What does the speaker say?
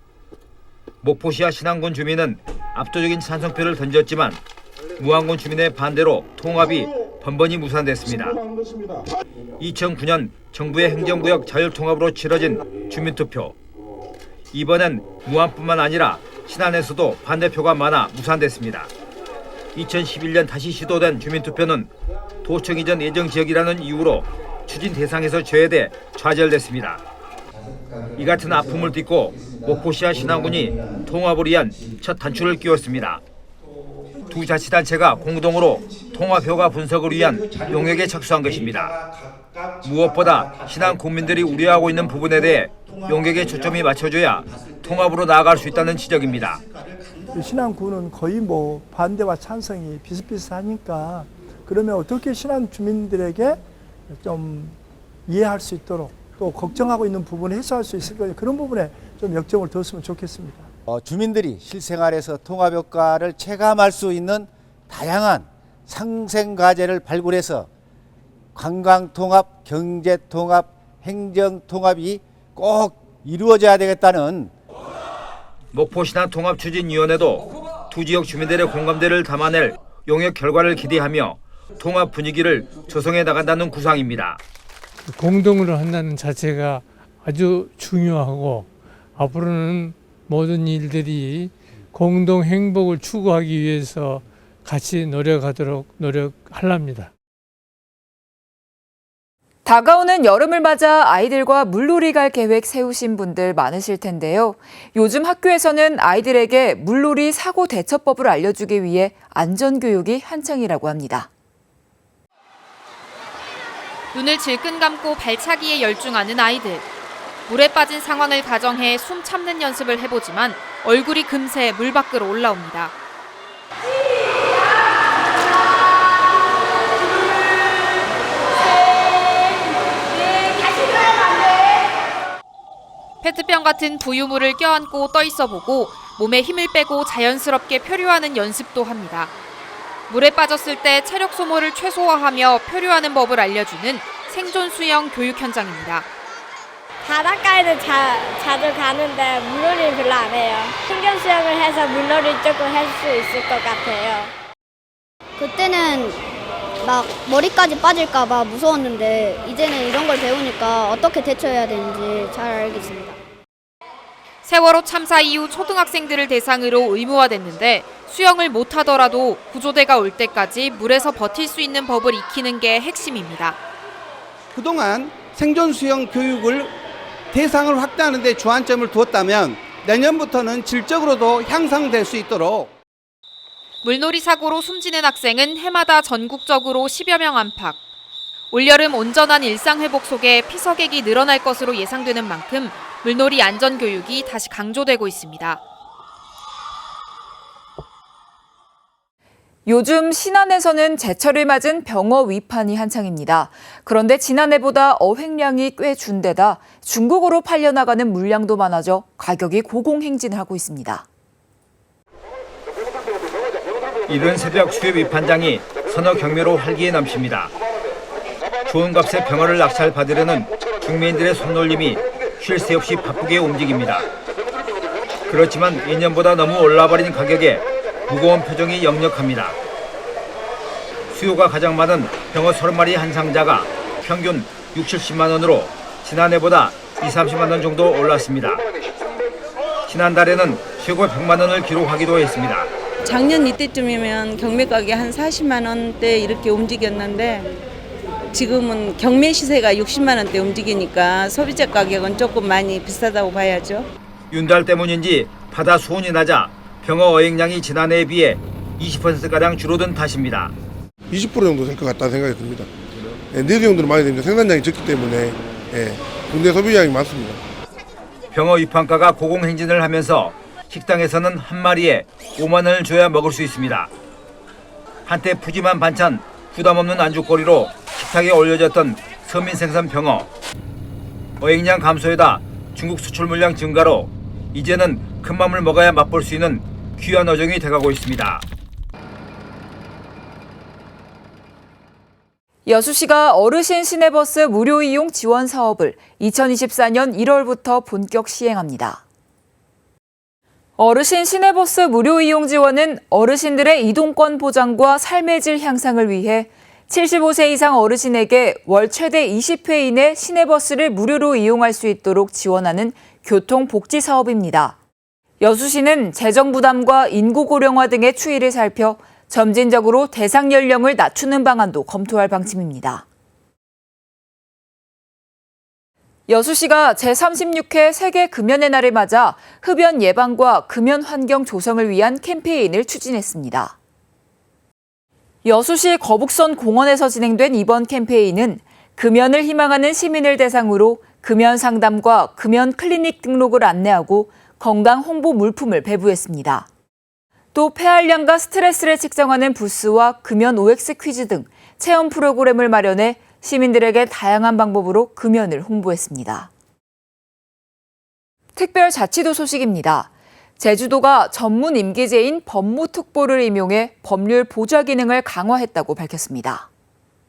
목포시와 신안군 주민은 압도적인 찬성표를 던졌지만 무안군 주민의 반대로 통합이 번번이 무산됐습니다. 2009년 정부의 행정구역 자율통합으로 치러진 주민투표. 이번엔 무안뿐만 아니라 신안에서도 반대표가 많아 무산됐습니다. 2011년 다시 시도된 주민투표는 도청 이전 예정 지역이라는 이유로 추진 대상에서 제외돼 좌절됐습니다. 이 같은 아픔을 딛고 목포시와 신안군이 통합을 위한 첫 단추를 끼웠습니다. 두 자치단체가 공동으로 통합 효과 분석을 위한 용역에 착수한 것입니다. 무엇보다 신안 국민들이 우려하고 있는 부분에 대해 용역에 초점이 맞춰져야 통합으로 나아갈 수 있다는 지적입니다. 신안군은 거의 뭐 반대와 찬성이 비슷비슷하니까 그러면 어떻게 신안 주민들에게 좀 이해할 수 있도록 또 걱정하고 있는 부분을 해소할 수 있을 거예요. 그런 부분에 좀 역점을 뒀으면 좋겠습니다. 어, 주민들이 실생활에서 통합 효과를 체감할 수 있는 다양한 상생 과제를 발굴해서 관광 통합, 경제 통합, 행정 통합이 꼭 이루어져야 되겠다는 목포신안 통합 추진 위원회도 두 지역 주민들의 공감대를 담아낼 용역 결과를 기대하며 통합 분위기를 조성해 나간다는 구상입니다. 공동으로 한다는 자체가 아주 중요하고 앞으로는 모든 일들이 공동 행복을 추구하기 위해서 같이 노력하도록 노력하랍니다. 다가오는 여름을 맞아 아이들과 물놀이 갈 계획 세우신 분들 많으실 텐데요. 요즘 학교에서는 아이들에게 물놀이 사고 대처법을 알려주기 위해 안전교육이 한창이라고 합니다. 눈을 질끈 감고 발차기에 열중하는 아이들. 물에 빠진 상황을 가정해 숨 참는 연습을 해보지만 얼굴이 금세 물 밖으로 올라옵니다. 페트병 같은 부유물을 껴안고 떠 있어 보고 몸에 힘을 빼고 자연스럽게 표류하는 연습도 합니다. 물에 빠졌을 때 체력 소모를 최소화하며 표류하는 법을 알려주는 생존 수영 교육 현장입니다. 바닷가에는 자, 자주 가는데 물놀이는 별로 안 해요. 풍경 수영을 해서 물놀이 조금 할 수 있을 것 같아요. 그때는 막 머리까지 빠질까봐 무서웠는데 이제는 이런 걸 배우니까 어떻게 대처해야 되는지 잘 알겠습니다. 세월호 참사 이후 초등학생들을 대상으로 의무화됐는데 수영을 못하더라도 구조대가 올 때까지 물에서 버틸 수 있는 법을 익히는 게 핵심입니다. 그동안 생존 수영 교육을 대상을 확대하는 데 주안점을 두었다면 내년부터는 질적으로도 향상될 수 있도록 물놀이 사고로 숨지는 학생은 해마다 전국적으로 10여 명 안팎. 올여름 온전한 일상 회복 속에 피서객이 늘어날 것으로 예상되는 만큼 물놀이 안전 교육이 다시 강조되고 있습니다. 요즘 신안에서는 제철을 맞은 병어 위판이 한창입니다. 그런데 지난해보다 어획량이 꽤 준데다 중국으로 팔려나가는 물량도 많아져 가격이 고공행진을 하고 있습니다. 이른 새벽 수협 위판장이 선어 경매로 활기에 넘칩니다. 좋은 값에 병어를 낙찰 받으려는 중매인들의 손놀림이 쉴 새 없이 바쁘게 움직입니다. 그렇지만 예년보다 너무 올라버린 가격에 무거운 표정이 역력합니다. 수요가 가장 많은 병어 30마리 한 상자가 평균 6, 70만 원으로 지난해보다 2, 30만 원 정도 올랐습니다. 지난달에는 최고 100만 원을 기록하기도 했습니다. 작년 이때쯤이면 경매 가격이 한 40만 원대 이렇게 움직였는데 지금은 경매 시세가 60만 원대 움직이니까 소비자 가격은 조금 많이 비싸다고 봐야죠. 윤달 때문인지 바다 수온이 낮아 병어 어획량이 지난해에 비해 20%가량 줄어든 탓입니다. 20% 정도 될 것 같다는 생각이 듭니다. 예, 내수 정도는 많이 됩니다. 생산량이 적기 때문에 예, 국내 소비량이 많습니다. 병어 위판가가 고공행진을 하면서 식당에서는 한 마리에 5만 원을 줘야 먹을 수 있습니다. 한때 푸짐한 반찬, 부담 없는 안주거리로 식탁에 올려졌던 서민 생산 병어. 어획량 감소에다 중국 수출 물량 증가로 이제는 큰 맘을 먹어야 맛볼 수 있는 귀한 어종이 돼가고 있습니다. 여수시가 어르신 시내버스 무료 이용 지원 사업을 2024년 1월부터 본격 시행합니다. 어르신 시내버스 무료 이용 지원은 어르신들의 이동권 보장과 삶의 질 향상을 위해 75세 이상 어르신에게 월 최대 20회 이내 시내버스를 무료로 이용할 수 있도록 지원하는 교통복지 사업입니다. 여수시는 재정 부담과 인구 고령화 등의 추이를 살펴 점진적으로 대상 연령을 낮추는 방안도 검토할 방침입니다. 여수시가 제36회 세계 금연의 날을 맞아 흡연 예방과 금연 환경 조성을 위한 캠페인을 추진했습니다. 여수시 거북선 공원에서 진행된 이번 캠페인은 금연을 희망하는 시민을 대상으로 금연 상담과 금연 클리닉 등록을 안내하고 건강 홍보 물품을 배부했습니다. 또 폐활량과 스트레스를 측정하는 부스와 금연 OX 퀴즈 등 체험 프로그램을 마련해 시민들에게 다양한 방법으로 금연을 홍보했습니다. 특별자치도 소식입니다. 제주도가 전문 임기제인 법무특보를 임용해 법률 보좌 기능을 강화했다고 밝혔습니다.